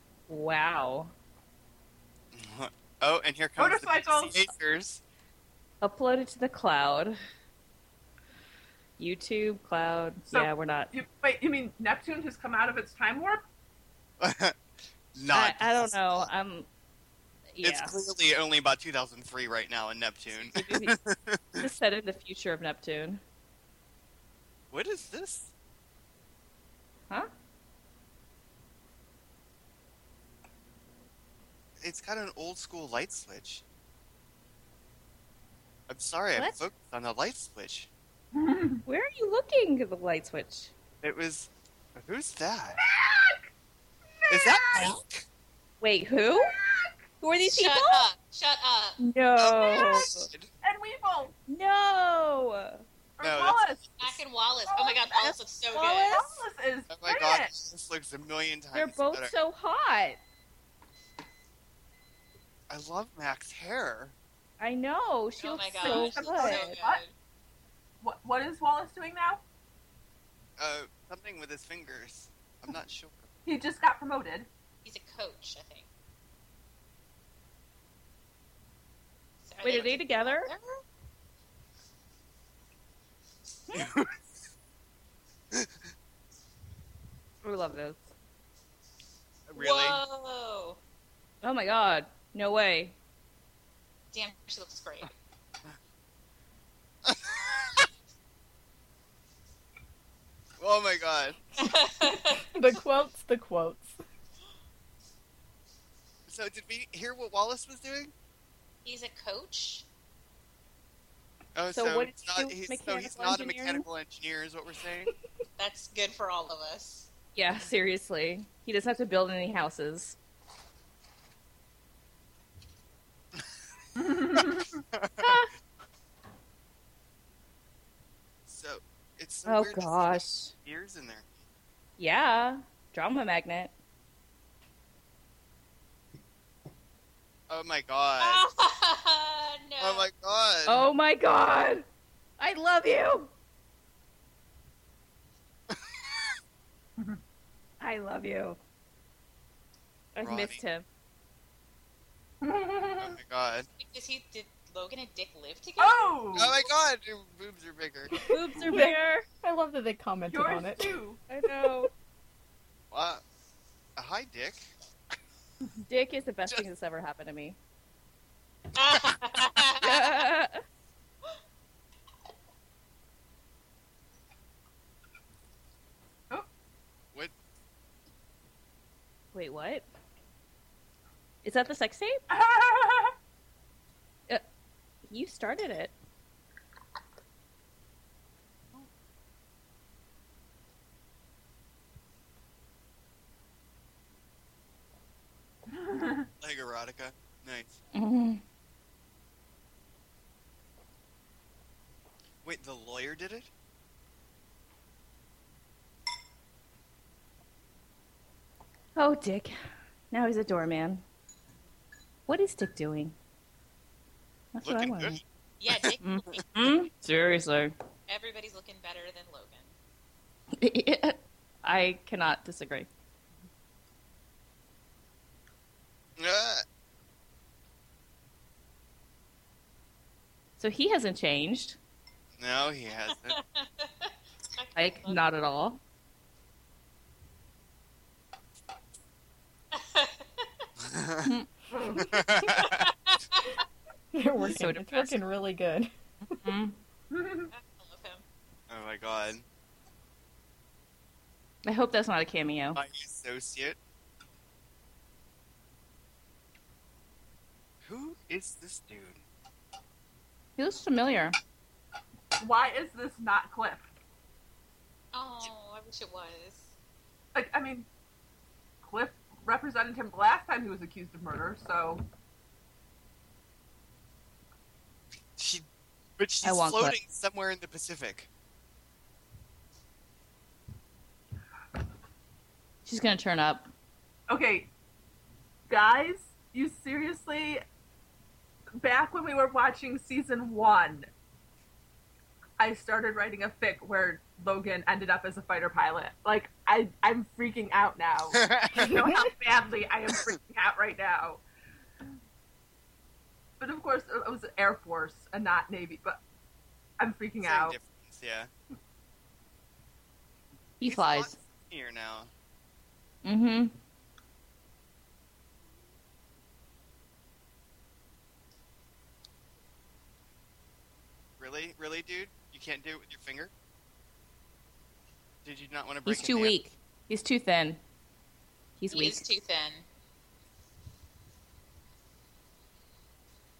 Wow. oh, and here comes Motorcycles. the Pacers. Upload it to the cloud. YouTube, cloud. So- yeah, we're not. You, wait, you mean Neptune has come out of its time warp? Not. I, I don't know. I'm. Yeah. It's clearly only about 2003 right now in Neptune. This is set in the future of Neptune. What is this? Huh? It's got an old school light switch. I'm sorry, I What? focused on the light switch. Where are you looking at the light switch? It was. Who's that? Is that Mac? Wait, who? Who are these Shut people? up! Shut up! No. And Weevil! No. Or No, that's- Wallace! Mac and Wallace. Oh my God, Wallace looks so Wallace? good. Wallace is. Oh my in god, it. this looks a million times They're both better. so hot. I love Mac's hair. I know. She oh looks my gosh, so it's so good. good. What, what is Wallace doing now? Uh, something with his fingers. I'm not sure. He just got promoted. He's a coach, I think. So Wait, are they together? We love those. Really? Whoa! Oh my god. No way. Damn, she looks great. Oh my god. The quotes, the quotes. So did we hear what Wallace was doing? He's a coach. Oh, So so, what it's is not, he, he's, so he's mechanical not a engineering? mechanical engineer, is what we're saying. That's good for all of us. Yeah, seriously. He doesn't have to build any houses. Oh! so it's so Oh weird to see gosh. ears in there. Yeah. Drama magnet. Oh my god. Ah, no. Oh my god. Oh my god. I love you. I love you. I've Ronnie. missed him. Oh my god. Wait, Does he? Did Logan and Dick live together? oh! Oh my god. Your boobs are bigger. Boobs are Yeah. bigger. I love that they commented on Yours it. too. I know. Wow. Uh, Hi, Dick. Dick is the best thing that's ever happened to me. Oh! Wait, what? Is that the sex tape? You started it. Leg erotica. Nice. Mm-hmm. Wait, the lawyer did it? Oh, Dick. Now he's a doorman. What is Dick doing? That's Looking what I good. want. yeah, Dick. Mm, seriously. Everybody's looking better than Logan. I cannot disagree. Ah. So he hasn't changed. No, he hasn't. Like, Uh-huh. not at all. Oh They're working. So it's depressing. working really good. I love him. oh my god. I hope that's not a cameo. My associate. Who is this dude? He looks familiar. Why is this not Cliff? Oh, I wish it was. Like, I mean, Cliff represented him the last time he was accused of murder, so. She, but she's I want floating somewhere in the Pacific. She's gonna turn up. Okay, guys, you seriously? Back when we were watching season one, I started writing a fic where Logan ended up as a fighter pilot. Like, I I'm freaking out now. you know how badly I am freaking out right now. But of course, it was Air Force and not Navy. But I'm freaking Same out. difference, yeah. He He's flies. not Here now. Mm-hmm. Really, really, dude? You can't do it with your finger? Did you not want to break? He's a too nail? weak. He's too thin. He's he weak. is too thin.